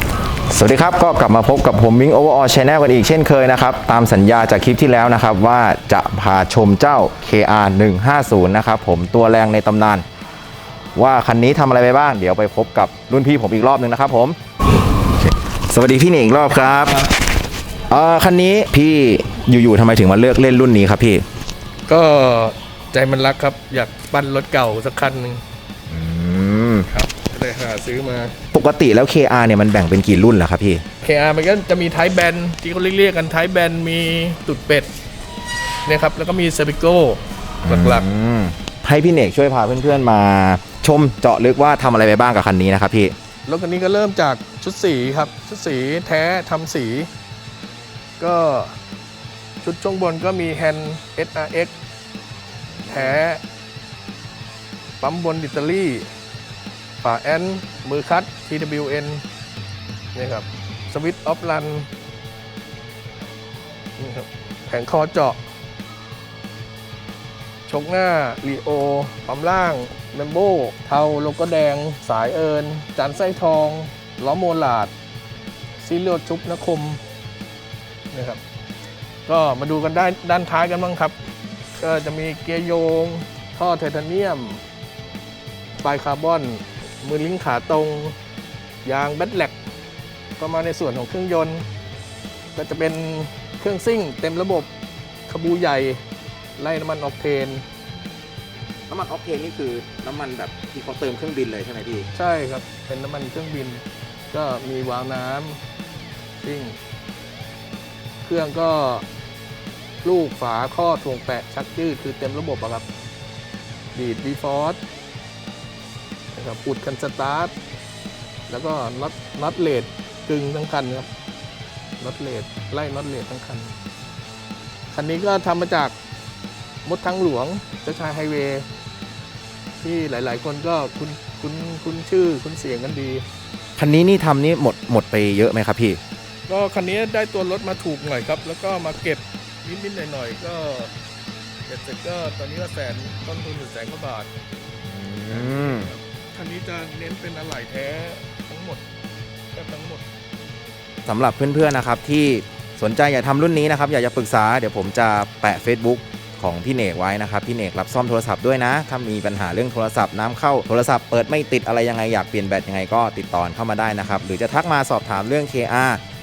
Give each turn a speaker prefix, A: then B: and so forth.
A: สวัสดีครับ ก็กลับมาพบกับผมมิงโอเวอร์ออชแนลกันอีกเช่นเคยนะครับ ตามสัญญาจากคลิปที่แล้วนะครับ ว่าจะพาชมเจ้า KR 150นะครับผมตัวแรงในตำนาน ว่าคันนี้ทำอะไรไปบ้าง เดี๋ยวไปพบกับรุ่นพี่ผมอีกรอบหนึ่งนะครับผม สวัสดีพี่เน่งอีกรอบครับเอ่อคันนี้พี่อยู่ๆทำไมถึงมาเลือกเล่นรุ่นนี้ครับพี่
B: ก็ใจมันรักครับ อยากปั้นรถเก่าสักคันหนึ่งาซื้อมา
A: ปกติแล้ว KR เนี่ยมันแบ่งเป็นกี่รุ่นล่ะครับพี่
B: KR มันก็จะมีไทป์แบนที่เขาเรียกๆกันไทป์แบนมีตุดเป็ดเนี่ยครับแล้วก็มีเซบิโก้หลัก
A: อืมให้พี่เนกช่วยพาเพื่อนๆมาชมเจาะลึกว่าทำอะไรไปบ้างกับคันนี้นะครับพี่
B: ๆรถคันนี้ก็เริ่มจากชุดสีครับ ชุดสีแท้ทำสี ก็ชุดช่วงบนก็มีแฮนด์ SRX แท้ปั๊มบนอิตาลี ฝาแอนมือคัด TWN นี่ครับสวิตออฟรันนี่ครับแผงคอเจาะ ชกหน้าลีโอปั๊มล่างเมมโบเทาโลโก้แดง สายเอิญจานไส้ทอง ล้อโมลาดซีเรียลชุบนคมนะครับก็มาดูกันได้ด้านท้ายกันบ้างครับ ก็จะมีเกียร์โยง ท่อไทเทเนียมปลายคาร์บอน มือลิงก์ขาตรง ยางแบตแลกก็มาในส่วนของเครื่องยนต์ ก็จะเป็นเครื่องซิ่งเต็มระบบขบูใหญ่ ไล่น้ำมันออกเทน
A: น้ำมันออกเทนนี่คือน้ำมันแบบที่เขาเติมเครื่องบินเลยใช่ไหมพี่
B: ใช่ครับ เป็นน้ำมันเครื่องบิน ก็มีวาล์วน้ำซิ่ง เครื่องก็ลูกฝาข้อถ่วงแปะชักยืดคือเต็มระบบอะครับ ดีดดีฟอร์ส นะครับอุดคันสตาร์ทแล้วก็น็อตน็อตเลดกึ่งทั้งคันครับน็อตเลดไล่น็อตเลดทั้งคันคันนี้ก็ทำมาจากมดทางหลวงเจ้าชายไฮเวย์ที่หลาย ๆ คนก็คุ้นคุ้นคุ้นชื่อคุ้นเสียงกันดี
A: คันนี้นี่ทำนี่หมดหมดไปเยอะไหมครับพี่
B: ก็คันนี้ได้ตัวรถมาถูกหน่อยครับ แล้วก็มาเก็บนิดๆหน่อยๆก็เก็บเสร็จก็ตอนนี้ก็แสนต้นทุนอยู่แสนกว่าบาท
A: อืม
B: คันนี้จะเน้นเป็นอะไหล่แท้ทั้งหมดแทบทั้งหมด
A: สำหรับเพื่อนๆนะครับที่สนใจอยากทำรุ่นนี้นะครับ อยากจะปรึกษาเดี๋ยวผมจะแปะ Facebook ของพี่เนกไว้นะครับพี่เนกรับซ่อมโทรศัพท์ด้วยนะ ถ้ามีปัญหาเรื่องโทรศัพท์น้ำเข้าโทรศัพท์เปิดไม่ติดอะไรยังไงอยากเปลี่ยนแบตยังไงก็ติดต่อเข้ามาได้นะครับ หรือจะทักมาสอบถามเรื่อง KR